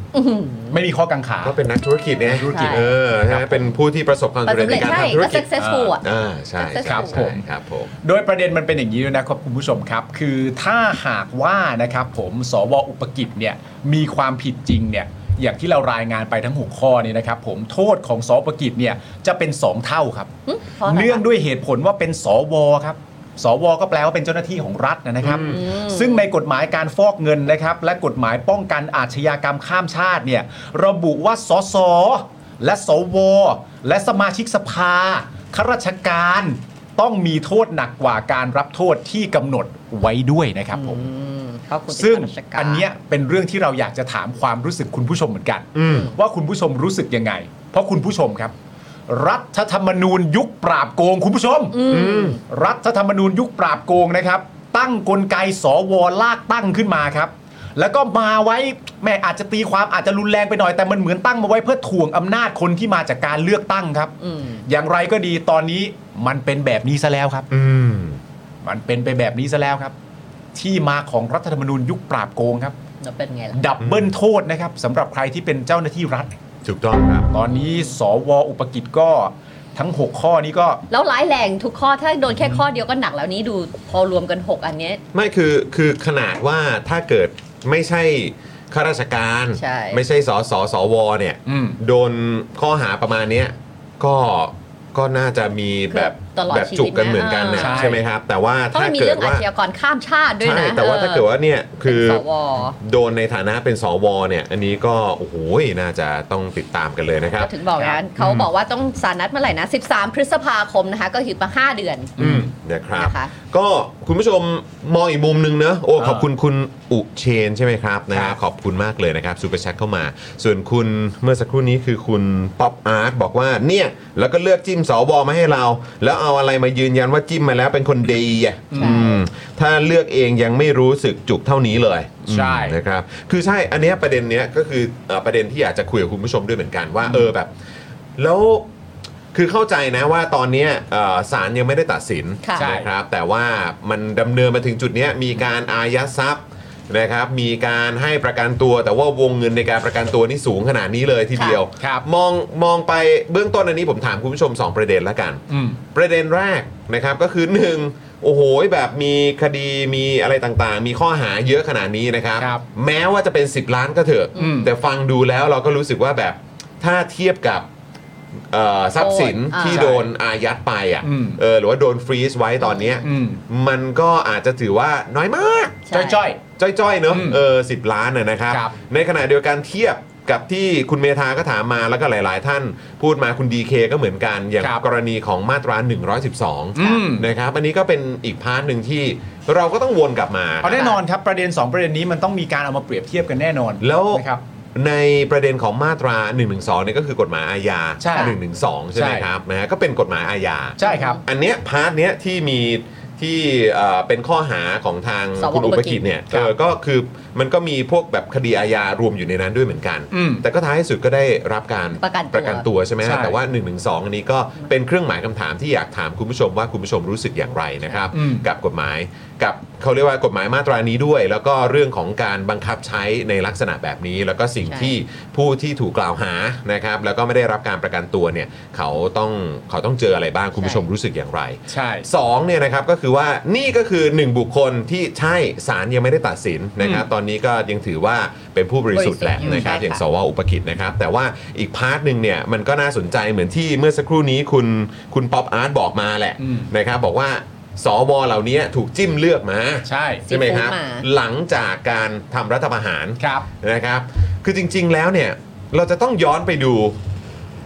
ไม่มีข้อกังขา ก็เป็นนักธุรกิจไง ธุรกิจ เออใช่ไหมเป็นผู้ที่ประสบความ ประ สำ ส เร็จ บ ใน เร็จ การ ใช่ ทำธุร ก็ กิจ successful อ่ะ อ่าใช่ครับ ครับผม ใช่ครับผม โดยประเด็นมันเป็นอย่างนี้ด้วยนะครับคุณผู้ชมครับ คือถ้าหากว่านะครับผมสวอุปกิจเนี่ยมีความผิดจริงเนี่ยอย่างที่เรารายงานไปทั้งหกข้อนี้นะครับผมโทษของสวอุปกิจเนี่ยจะเป็น 2 เท่าครับ หึพราะอะไร เนื่อง วะ ด้วยเหตุผลว่าเป็นสวครับ สวก็แปลว่าเป็นเจ้าหน้าที่ของรัฐนะครับ ม ซึ่งในกฎหมายการฟอกเงินนะครับ และกฎหมายป้องกันอาชญากรรมข้ามชาติเนี่ยระบุว่าสสและสว และสมาชิกสภาข้าราชการ ต้องมีโทษหนักกว่าการรับโทษที่กำหนดไว้ด้วยนะครับผม อืมเพราะคุณเป็น ซึ่ง ข้าราชการ อันเนี้ยเป็นเรื่องที่เราอยากจะถามความรู้สึกคุณผู้ชมเหมือนกัน ว่าคุณผู้ชมรู้สึกยังไง เพราะคุณผู้ชมครับ รัฐธรรมนูญยุคปราบโกงคุณผู้ชม รัฐธรรมนูญยุคปราบโกงนะครับ ตั้งกลไกสวลากตั้งขึ้นมาครับ แล้วก็มาไว้แม่อาจจะตีความอาจจะรุนแรงไปหน่อยแต่มันเหมือนตั้งมาไว้เพื่อถ่วงอำนาจคนที่มาจากการเลือกตั้งครับ อืม อย่างไรก็ดีตอนนี้มันเป็นแบบนี้ซะแล้วครับ อืม มันเป็นไปแบบนี้ซะแล้วครับ ที่มาของรัฐธรรมนูญยุคปราบโกงครับ แล้วเป็นไงล่ะ ดับเบิลโทษนะครับสำหรับใครที่เป็นเจ้าหน้าที่รัฐ ถูกต้องครับ ตอนนี้สวอุปกิจก็ทั้ง 6 ข้อนี้ก็ แล้วร้ายแรงทุกข้อถ้าโดนแค่ข้อเดียวก็หนักแล้วนี้ดูพอรวมกัน 6 อันเนี้ย ไม่คือคือขนาดว่าถ้าเกิดไม่ใช่ข้าราชการ ใช่ ไม่ใช่สสสวเนี่ย อืม โดนข้อหาประมาณเนี้ยก็ก็น่าจะมีแบบ เกือบ ตลอด แบบ ชี จุ วิ ก ต กันเหมือนกันนะ นะ ใช่ ใช่ไหมครับ แต่ว่า เพราะ ถ้า มันมี เกิ เรื่ ด องอา ว่า ชญากรข้ามชาติด้วย ใช่ นะ แต่ว่าถ้าเกิดว่าเนี่ยคือ สว โดนในฐานะเป็นสวเนี่ย อันนี้ก็โอ้โหน่าจะต้องติดตามกันเลยนะครับ ก็ถึงบอก ครั นะ บ เขาบอกว่าต้องสารนัดเมื่อไหร่นะ 13 พฤษภาคมนะคะ ก็คือประมาณ5เดือน อืมนะครับ นะคะ ก็คุณผู้ชมมองอีกมุมหนึงเนอะโอ้ขอบคุณคุณอุเชนใช่ไหมครับนะ ค ฮะ รับ ขอบคุณมากเลยนะครับซูเปอร์แชทเข้ามา ส่วนคุณเมื่อสักครู่นี้คือคุณป๊อปอาร์ตบอกว่าเนี่ย แล้วก็เลือกจิ้มสวมาให้เรา แล้วเอาอะไรมายืนยันว่าจิ้มมาแล้วเป็นคนดีอ่ะอืมถ้าเลือกเองยังไม่รู้สึกจุกเท่านี้เลย ใช่ อืมนะครับคือใช่อันเนี้ยประเด็นเนี้ยก็คือเอ่อประเด็นที่อยากจะคุยกับคุณผู้ชมด้วยเหมือนกันว่าเออแบบ แล้วคือเข้าใจนะว่าตอนเนี้ยเอ่อศาลยังไม่ได้ตัดสิน ค่ะ ใช่ นะครับแต่ว่ามันดำเนินมาถึงจุดเนี้ยมีการอายัดทรัพย์นะครับมีการให้ประกันตัวแต่ว่าวงเงินในการประกันตัวนี่สูงขนาดนี้เลยทีเดียว ครับ มองมองไปเบื้องต้นอันนี้ผมถามคุณผู้ชม 2 ประเด็นละกัน อืม ประเด็นแรกนะครับก็คือ 1 โอ้โหแบบมีคดีมีอะไรต่างๆ มีข้อหาเยอะขนาดนี้นะครับ ครับ แม้ว่าจะเป็น 10 ล้านก็เถอะ อืม แต่ฟังดูแล้วเราก็รู้สึกว่าแบบถ้าเทียบกับเอ่อทรัพย์สิน โอนอ่า ที่โดนอายัดไปอ่ะ อืม เออหรือว่าโดนฟรีซไว้ตอนเนี้ย อืม มันก็อาจจะถือว่าน้อยมาก ใช่ จ้อย จ้อยๆ เนอะ อืม เออสิล้านน่ะนะครับ ครับ ในขณะเดียวกันเทียบกับที่คุณเมธาก็ถามมาแล้วก็หลาย ๆ ท่าน พูดมาคุณดีเคก็เหมือนกัน อย่าง ครับ กรณีของมาตรา อืม 112 นะครับอันนี้ก็เป็นอีกพาร์ทหนึ่งที่เราก็ต้องวนกลับมา ๆเอาแน่นอนครับประเด็น 2 ประเด็นนี้มันต้องมีการเอามาเปรียบเทียบกันแน่นอน แล้ว นะครับ ในประเด็นของมาตรา 112เนี่ยก็คือกฎหมายอาญา ใช่ 112 ใช่ไหม ใช่ ครับนะฮะก็เป็นกฎหมายอาญา ใช่ครับ อันเนี้ยพาร์ทเนี้ยที่มีที่เอ่อเป็นข้อหาของทาง สว คุณอุปกิจ อุปกิจ เนี่ย ครั เอบ อก็คือมันก็มีพวกแบบคดีอาญารวมอยู่ในนั้นด้วยเหมือนกัน อืม แต่ก็ท้ายสุดก็ได้รับการ ประกันตัว ตัวใช่ไหม ใช่ ฮะแต่ว่า1นึอันนี้ก็เป็นเครื่องหมายคำถามที่อยากถามคุณผู้ชมว่าคุณผู้ชมรู้สึกอย่างไรนะครับ อืม กับกฎหมายกับเขาเรียกว่ากฎหมายมาตรานี้ด้วย แล้วก็เรื่องของการบังคับใช้ในลักษณะแบบนี้ แล้วก็สิ่ง ใช่ ที่ผู้ที่ถูกกล่าวหานะครับ แล้วก็ไม่ได้รับการประกันตัวเนี่ยเขาต้องเขาต้องเจออะไรบ้างคุณผู้ชมรู้สึกอย่างไร ใช่ สองเนี่ยนะครับก็คือว่านี่ก็คือหนึ่งบุคคลที่ใช่ศาลยังไม่ได้ตัดสินนะครับ ตอนนี้ก็ยังถือว่าเป็นผู้บริสุทธิ์แหละนะครับ บริสุทธิ์ออยู่ย่าง ใช่ค่ะ สวอุปกิจนะครับ แต่ว่าอีกพาร์ทหนึ่งเนี่ยมันก็น่าสนใจเหมือนที่เมื่อสักครู่นี้คุณคุณป๊อปอาร์ตบอกมาแหละ อืม นะครับ บอกว่าสวเหล่านี้ถูกจิ้มเลือกมา ใช่ ใช่ไหมครับ จิ้มปูหมา หลังจากการทำรัฐประหาร ครับ นะครับ คือจริง ๆ แล้วเนี่ย เราจะต้องย้อนไปดู